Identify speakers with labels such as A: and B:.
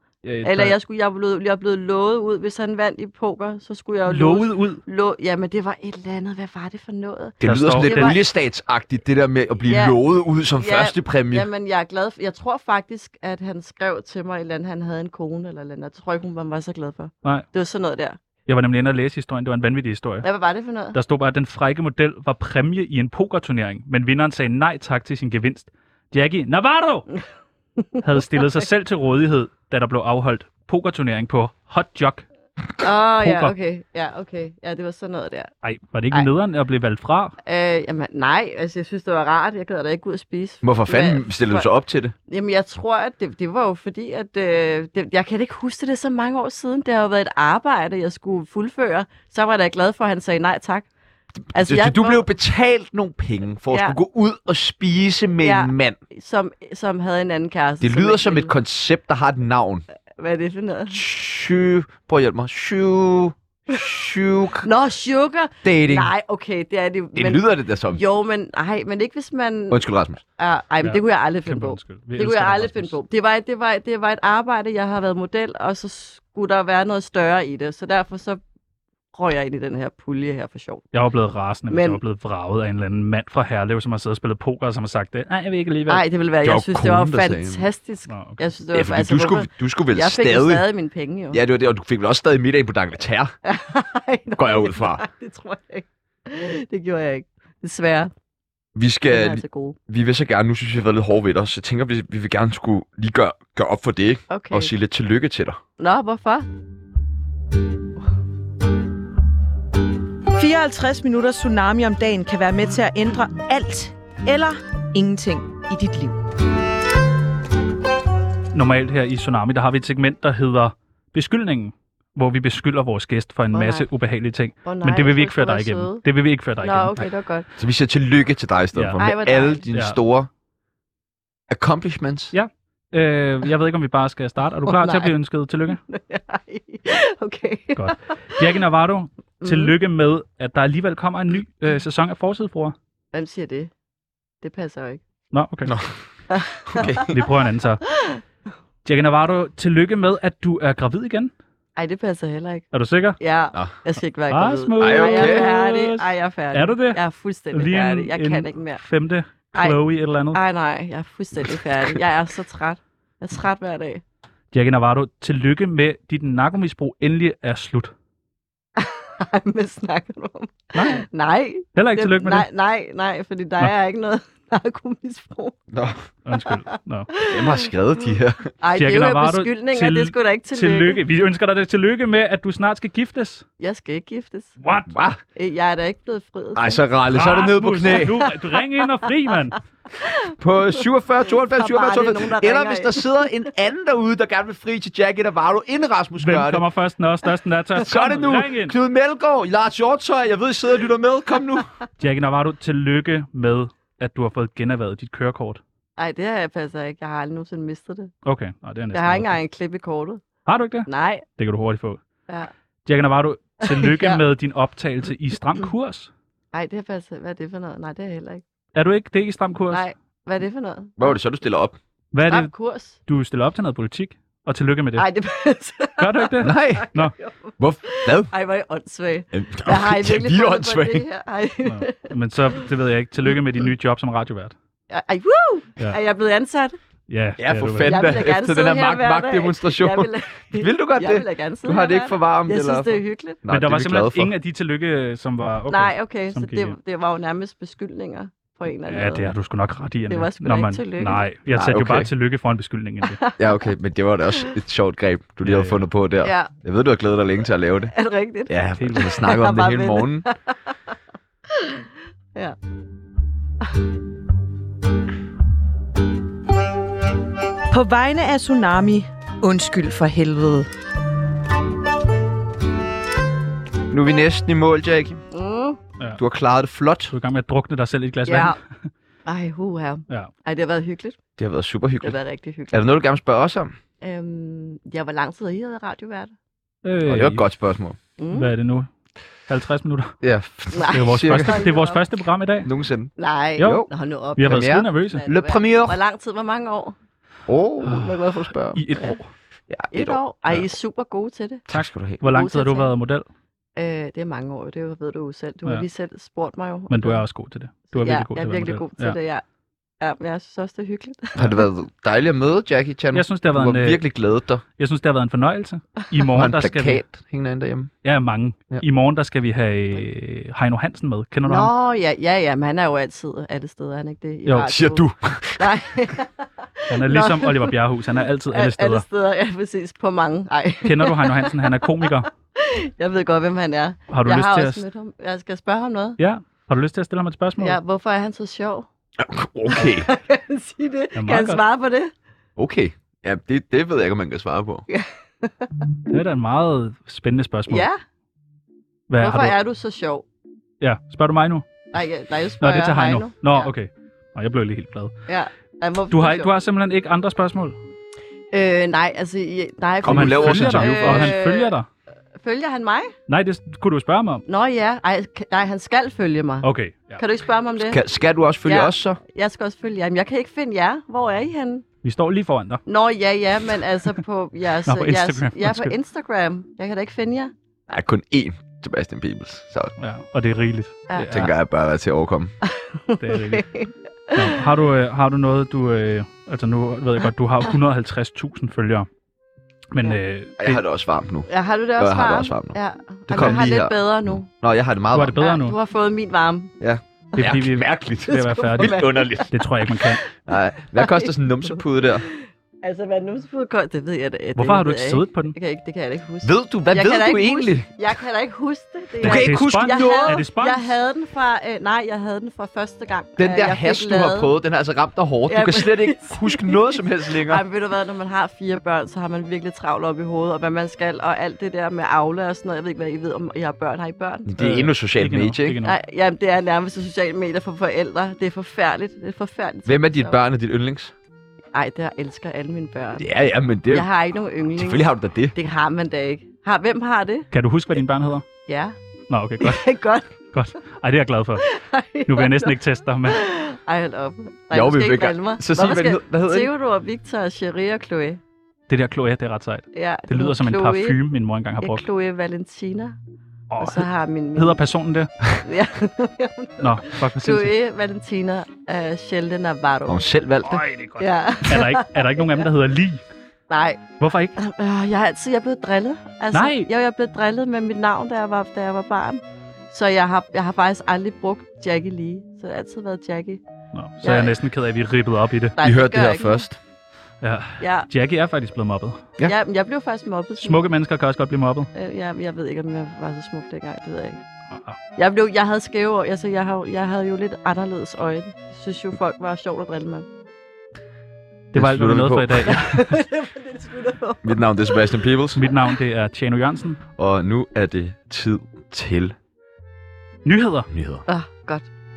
A: Øh,
B: Eller
A: der-
B: jeg, skulle, jeg, blev, jeg blev lovet ud, hvis han vandt i poker, så skulle jeg jo
A: Lovet ud?
B: Lo, jamen, det var et eller andet. Hvad var det for noget?
C: Det lyder sådan lidt
B: var-
C: oliestatsagtigt, det der med at blive
B: Ja.
C: lovet ud som første præmie.
B: Jamen, jeg er glad for, Jeg tror faktisk, at han skrev til mig, et eller andet, han havde en kone eller et eller andet. Jeg tror ikke, hun var så glad for.
A: Nej.
B: Det var sådan noget der.
A: Jeg var nemlig inde og læse historien. Det var en vanvittig historie.
B: Hvad var det for noget?
A: Der stod bare, at den frække model var præmie i en pokerturnering, men vinderen sagde nej tak til sin gevinst. Jackie Navarro havde stillet sig selv til rådighed, da der blev afholdt pokerturnering på Hot Jog.
B: Åh, oh,
A: Poker.
B: ja, okay. Ja, okay. Ja, det var sådan noget der.
A: Ej, var det ikke nederen at blive valgt fra?
B: Øh, jamen, nej, altså, jeg synes, det var rart. Jeg gad da ikke ud at spise.
C: Hvorfor fanden
B: Hvad-
C: stillede du så op til det?
B: Jamen, jeg tror, at det, det var jo fordi, at øh, det, jeg kan ikke huske det, det er så mange år siden. Det har jo været et arbejde, jeg skulle fuldføre. Så var jeg da glad for, at han sagde nej tak.
C: Altså, du, du blev betalt nogle penge for at
B: Ja.
C: skulle gå ud og spise med
B: Ja.
C: en mand.
B: som, som havde en anden kæreste.
C: Det lyder
B: ikke
C: som et
B: ville-
C: koncept, der har et navn.
B: Hvad er det for noget?
C: Syv... Prøv at hjælpe mig. Syv... Syv...
B: Nå, sugar.
C: Dating.
B: Nej, okay, det er det.
C: Det lyder det da som.
B: Jo, men nej, men ikke hvis man...
C: Undskyld, Rasmus.
B: Ah, ej, men
C: Ja,
B: det kunne jeg aldrig finde
C: kæmpe
B: på.
C: undskyld. Vi
B: Det kunne
C: elsker
B: jeg
C: dig,
B: aldrig finde på. Det var, det, var, det var et arbejde, jeg har været model, og så skulle der være noget større i det. Så derfor så røg jeg ind i den her pulje her for sjov.
A: Jeg var blevet rasende, men...
B: Men-
A: jeg var blevet vraget af en eller anden mand fra Herlev, som har siddet og spillet poker, og som har sagt det. Nej, jeg vil ikke alligevel.
B: Nej, det ville være, jeg synes, det var fantastisk.
A: Nå, okay.
B: Jeg synes, det
C: Ja,
B: var altså,
C: fordi du skulle,
B: hvorfor-
C: du skulle vel
B: jeg fik
C: stadig...
B: jo stadig mine penge, jo.
C: Ja, det var det, og du fik vel også stadig middag på D'Angleterre. Går jeg ud fra.
B: Nej, det tror jeg ikke. Det gjorde jeg ikke. Desværre.
C: Vi
B: Den
C: skal...
B: er altså god.
C: vi vil så gerne... Nu synes vi, vi har været lidt hårde ved dig, så jeg tænker, vi, vi vil gerne skulle lige gøre, gøre op for det, ikke?
B: Okay.
C: Og sige lidt tillykke til dig.
B: Nå, hvorfor?
D: 54 minutter tsunami om dagen kan være med til at ændre alt eller ingenting i dit liv.
A: Normalt her i Tsunami, der har vi et segment, der hedder Beskyldningen, hvor vi beskylder vores gæst for en
B: Åh, nej.
A: masse ubehagelige ting.
B: Åh, nej,
A: men det vil vi
B: jeg
A: ikke føre
B: troede,
A: dig
B: du var
A: igennem.
B: søde.
A: Det vil vi ikke føre dig
B: Nå,
A: igennem.
B: okay, det var godt.
C: Så vi siger tillykke til dig i stedet
A: Ja.
C: ja. for.
B: Ej,
C: Med
B: hvor
C: alle
B: dejligt.
C: dine
A: Ja.
C: ja. store accomplishments.
A: Ja. Øh, jeg ved ikke, om vi bare skal starte. Er du
C: Åh,
A: klar oh, til at
C: nej.
A: blive ønsket? Tillykke.
B: Okay. Mm,
A: Godt. Jackie Navarro,
B: Mhm.
A: tillykke med, at der alligevel kommer en ny øh, sæson af Forsidebruger.
B: Hvem siger det? Det passer jo ikke.
A: Nå, okay. Nå. okay. Vi prøver en anden så. Jackie Navarro, tillykke med, at du er gravid igen.
B: Ej, det passer heller ikke.
A: Er du sikker?
B: Ja, jeg skal ikke være gravid.
A: Rasmus!
B: Ej, jeg er færdig. Ej, jeg er færdig.
A: Er du det?
B: Jeg er fuldstændig
A: Lige en-
B: færdig. Jeg kan
A: en
B: ikke mere.
A: femte
B: Ej.
A: Chloe et eller andet.
B: Ej, nej, jeg er fuldstændig færdig. Jeg er så træt. Jeg er træt hver dag.
A: Jackie Navarro, tillykke med, at dit narkomisbrug endelig er slut.
B: Ej, hvad snakker du om?
A: Nej.
B: Nej.
A: Heller ikke tillykke med
B: nej,
A: det?
B: Nej, nej, fordi der
A: Nå.
B: er ikke noget narkomisbrug.
C: Nå.
A: Undskyld. Nå.
C: Hvem har skrevet de her?
B: Ej, det er jo beskyldninger, det skulle da ikke tillykke.
A: tillykke. Vi ønsker dig det tillykke med, at du snart skal giftes.
B: Jeg skal ikke giftes.
A: What?
C: Hvad?
B: Øh, Jeg er da ikke blevet friet.
C: Ej, så Ralle, så er det ned på
A: Rasmus,
C: knæ.
A: Du, du ringer ind og fri, mand.
C: På 47, 92,
B: Der er bare
C: 97,
B: lige nogen, der
C: 92. Eller
B: ringer
C: hvis
B: ind.
C: der sidder en anden derude, der gerne vil fri til Jackie Navarro, inden Rasmus
A: Hvem
C: gør det.
A: kommer først, når størsten er tørst?
C: Så er det nu.
A: Ring ind.
C: Knud Melgaard, Lars Hjortøj, jeg ved, I sidder og lytter med. Kom nu.
A: Jackie Navarro, tillykke med, at du har fået generværet dit kørekort.
B: Nej, det her passer ikke. Jeg har aldrig nogensinde mistet det.
A: Okay, Nå, det er næsten.
B: Jeg har ikke
A: okay.
B: engang en klip i kortet.
A: Har du ikke det?
B: Nej.
A: Det kan du hurtigt få.
B: Ja.
A: Jack Navarro, tillykke
B: Ja. Mm.
A: ja. med din optagelse i Stram Kurs.
B: Nej, det er faktisk... Hvad er det for noget? Nej, det er jeg heller ikke.
A: Er du ikke det i Stram Kurs?
B: Nej, hvad er det for noget?
C: Hvad var det så, du stiller op?
A: Hvad er
B: Stram
A: det?
B: Kurs?
A: Du stiller op til noget politik, og tillykke med det.
B: Nej, det passer.
A: Gør du ikke det?
C: Nej.
A: Nå.
C: Hvor? Hvad?
B: Ej, hvor er I åndssvage.
C: Jamen,
B: Hvad har I
C: ja,
B: virkelig
C: vi er
B: fundet på
C: åndssvage.
B: det her? Ej,
A: Men så, det ved jeg ikke. Tillykke med din nye job som radiovært.
B: Ej woo!
A: Ja.
B: Er jeg blevet ansat?
A: Ja,
C: Ja,
A: det er
C: for
A: du vel.
B: Jeg
C: fanden. da,
B: vil da gerne
C: efter den
B: sidde
C: her
B: her
C: magt-
B: hver dag.
C: magtdemonstration.
B: Jeg vil,
C: Vil du godt
B: jeg
C: det?
B: Vil da gerne
C: Du
B: sidde
C: har
B: her
C: det ikke
B: hver
C: for
B: dag.
C: varmt,
B: Jeg
C: eller
B: synes, det er
C: for-
B: hyggeligt.
C: Nej,
A: Men der
C: det er
A: var
C: vi
A: simpelthen
C: glade for.
A: ingen af de tillykke, som var... Okay,
B: Nej, okay,
A: som
B: så
A: gik ind.
B: det, det var jo nærmest beskyldninger på en eller anden
A: Ja,
B: måde.
A: det har du sgu nok ret i, Anna.
B: øh, Det var sgu da
A: Når
B: ikke
A: man-
B: tillykke.
A: Nej, jeg
C: Nej,
A: satte jo
C: okay.
A: bare tillykke for en beskyldning. end det.
C: Ja, okay, men det var da også et sjovt greb, du lige havde fundet på der.
B: Ja.
C: Jeg ved, du har glædet dig længe til at lave det.
B: Er det rigtigt?
C: Ja,
A: Helt
C: vi har
A: vildt.
C: snakket om det
B: Bare
C: hele
B: vent.
C: morgenen.
B: ja.
D: På vegne af Tsunami, undskyld for helvede.
C: Nu er vi næsten i mål, Jack.
B: Mm.
A: Ja.
C: Du har klaret det flot.
A: Du er i gang med at drukne dig selv i et glas
B: ja.
A: vand.
B: Ej, huha.
A: Ja.
B: Ej, det har været hyggeligt.
C: Det har været super
B: Det har
C: hyggeligt.
B: været rigtig
C: Er
B: hyggeligt.
C: der noget, du gerne vil spørge os om?
B: Øhm, ja, hvor lang tid har I været radiovært?
A: Øh,
C: Og det var et godt spørgsmål.
B: Mm.
A: Hvad er det nu? 50 minutter?
C: Ja,
B: Nej.
A: Det er vores,
C: Cirka.
A: første, det er vores første program i dag.
C: nogensinde.
B: Nej,
A: Jo.
B: hold nu op.
A: Vi har været
C: Premiere.
A: skide nervøse.
B: Lad det
C: Le
B: være.
C: premier.
B: Hvor lang tid? Hvor mange år?
C: Åh, oh, jeg er glad for at spørge.
A: I et år.
C: Ja,
B: Et, år. Ej, I er super gode til det.
C: Tak skal du have.
A: Hvor lang tid har du
B: Motortag.
A: været model?
B: Øh, det er mange år, det ved du jo selv. Du har
A: Ja.
B: lige selv spurgt mig jo.
A: Men du er også god til det. Du er
B: ja,
A: virkelig god
B: jeg
A: til
B: er
A: at være
B: virkelig god
A: model.
B: til
A: Ja.
B: det, ja. Ja, men jeg synes også, det er hyggeligt.
C: Har det været dejligt at møde Jackie Chan?
A: Jeg synes, det har været
C: du
A: en,
C: har
A: øh,
C: virkelig glædet dig.
A: Jeg synes, det har været en fornøjelse. I
C: Og en
A: morgen, der skal vi...
C: plakat hængende an derhjemme.
A: Ja, mange.
C: Ja.
A: I morgen, der skal vi have øh, Heino Hansen med. Kender du ham?
B: Nå, ja, ja, ja, men han er jo altid alle steder, er han ikke det? I
A: Jo,
B: radioen?
C: Siger du.
B: Nej,
A: Han
B: Nå.
A: er ligesom Oliver Bjerrehus. Han er altid alle
B: alle
A: steder.
B: steder, ja, præcis, på mange. Ej,
A: Kender du Heino Hansen? Han er komiker.
B: jeg ved godt, hvem han er.
A: Har du
B: jeg
A: lyst
B: har
A: til
B: også
A: at...
B: mødt ham. Jeg skal spørge ham noget.
A: Ja. Har du lyst til at stille ham et spørgsmål?
B: Ja, hvorfor er han så sjov?
C: Okay,
B: Kan han sige det?
A: Ja, meget
B: kan han
A: godt.
B: svare på det?
C: okay. Ja, det, det ved jeg ikke, om man kan svare på.
A: Det er da en meget spændende spørgsmål.
B: Ja,
A: Hvad har
B: hvorfor
A: du...
B: er du så sjov?
A: Ja, spørger du mig nu?
B: Nej, jeg- nej, jeg
A: Nå,
B: spørger
A: det er til Heino. Nå,
B: ja.
A: okay. Nå, jeg blev lige helt glad.
B: Ja. Ej, hvorfor
A: Du har,
B: er
A: ikke, du har simpelthen ikke andre spørgsmål?
B: sjov? Øh, nej, altså... I- Nej,
C: Kom,
A: Om
B: fordi-
A: han
C: laver vores
A: følger
C: interview
A: dig?
C: for
A: Om
C: os.
A: han følger dig?
B: Følger han mig?
A: Nej, det kunne du spørge mig om.
B: Nå ja, Ej, k- nej, han skal følge mig.
A: Okay, ja.
B: Kan du ikke spørge mig om det?
C: Kan, skal du også følge
B: Ja.
C: os så?
B: Jeg skal også følge jer. Jamen, jeg kan ikke finde jer. Hvor er I henne?
A: Vi står lige foran dig.
B: Nå, ja, ja, men altså på jeres...
A: Nå, på Instagram,
B: Jeres, ja, på
A: undskyld.
B: Instagram. Jeg kan da ikke finde jer.
C: Nej, kun én Sebastian Peebles. Så
A: Ja, og det er rigeligt.
B: Ja.
A: Det,
C: tænker
A: er,
C: jeg bare, at til at overkomme.
A: det er rigeligt. Nå, har, du, øh, har du noget, du... Øh, altså nu ved jeg godt, du har 150.000 følgere. Men
B: Ja.
A: øh,
C: Jeg har
A: det,
C: det også varmt nu.
B: Ja, har du det
C: Jeg
B: også
C: har det
B: varmt?
C: også varmt nu.
B: Ja.
C: Det
B: Jamen,
C: kom
B: jeg har
C: lige
B: lidt
C: her.
B: bedre nu.
C: Nå, jeg har det meget
A: du har
C: varmt.
A: det bedre
B: ja,
A: nu.
B: Du har fået min varme.
A: Det er fordi, vi
C: mærkeligt.
A: er ved at være færdige.
C: Vildt underligt.
A: Det tror jeg ikke, man kan.
C: Nej, hvad koster sådan en numsepude der?
B: Altså, hvad nu så det ved jeg da. det
A: Hvorfor har du
B: ved
A: ikke
B: jeg
A: siddet på den?
B: Det kan, jeg ikke, det kan jeg da ikke huske.
C: Ved du, hvad
B: jeg
C: jeg
B: kan da
C: ved du
B: ikke
C: egentlig?
B: Huske, jeg kan da ikke huske det. det
C: Du
B: er-
C: kan
A: Er
C: ikke
A: Altså, det
C: huske
A: spons?
B: jeg
C: noget.
B: havde,
A: Er det spons?
B: Jeg havde den fra, øh, nej, jeg havde den fra første gang.
C: Den
B: øh,
C: der
B: jeg fik
C: has, du har
B: lavet.
C: prøvet, den har altså ramt dig hårdt. Du
B: Ja,
C: kan slet ikke
B: præcis.
C: huske noget som helst længere.
B: Ej, men ved du hvad, når man har fire børn, så har man virkelig travlt op i hovedet, og hvad man skal, og alt det der med Aula og sådan noget. Jeg ved ikke, hvad I ved, om I har børn. Har I børn?
C: Det er endnu socialt
A: ikke endnu,
C: medie, Øh, ikke?
A: endnu.
B: Nej, jamen, det er nærmest sociale medier for forældre. Det er forfærdeligt. Det er forfærdeligt.
C: Hvem er dit børn og dit yndlings?
B: Nej, der elsker alle mine børn.
C: Ja, ja, men det...
B: Jeg har ikke nogen yndling.
C: Selvfølgelig har du da det.
B: Det har man da ikke. Har, hvem har det?
A: Kan du huske, hvad dine børn hedder?
B: Ja,
A: Nå, okay, godt.
B: det er godt.
A: godt. Ej, det er jeg glad for. Nu vil jeg næsten ikke teste dig, men...
B: Ej, hold op. Nej,
C: Jo,
B: du skal
C: vi
B: ikke
C: vil gerne-
B: valde mig.
C: Så sig,
B: Hvorfor
C: hvad
B: skal-
C: den hed- hvad hed den?
B: Theodor, Victor, Cherie og Chloe.
A: Det der Chloe, det er ret sejt.
B: Ja,
A: Det lyder som en
B: Chloe.
A: parfume, min mor engang har
B: Ja,
A: brugt.
B: Chloe Valentina.
A: Åh,
B: Og så har min... min
A: hedder personen det?
B: ja,
A: Nå, fuck, hvad sindssygt.
B: Chloe Valentina uh, Sheldon Navarro.
C: Og hun selv valgte det.
A: Øj, det er godt.
B: Ja,
A: Er der, ikke, er der ikke nogen af dem, der hedder Lee?
B: nej.
A: Hvorfor ikke?
B: Øh, Jeg har altid jeg er blevet drillet. Altså,
A: Nej.
B: Jeg, jeg er blevet drillet med mit navn, da jeg var, da jeg var barn. Så jeg har, jeg har faktisk aldrig brugt Jackie Lee. Så det har altid været Jackie.
A: Nå, så er jeg
B: Ja.
A: næsten ked af, at vi rippede op i det.
B: Nej,
C: I hørte
B: gør
C: det her
B: ikke
C: først.
A: Ja.
B: noget. Ja,
A: Jackie er faktisk blevet mobbet.
C: Ja.
B: ja. ja men jeg blev faktisk mobbet. som-
A: Smukke mennesker kan også godt blive mobbet.
B: Øh, Jeg, jeg ved ikke, om jeg var så smuk dengang. Det ved jeg ikke.
A: Ah,
B: Jeg, blev, jeg havde skæve øjne. Altså, jeg, havde, jeg havde jo lidt anderledes øjne. Jeg synes jo, folk var sjovt at drille med.
A: Det var alt, hvad
C: slutter
A: vi
C: vi
A: nåede
C: på.
A: for i dag.
B: det slutter på.
C: Mit navn det er Sebastian Peebles.
A: Mit navn det er Tjano Jørgensen.
C: Og nu er det tid til
A: Nyheder.
C: nyheder.
B: Ah, godt.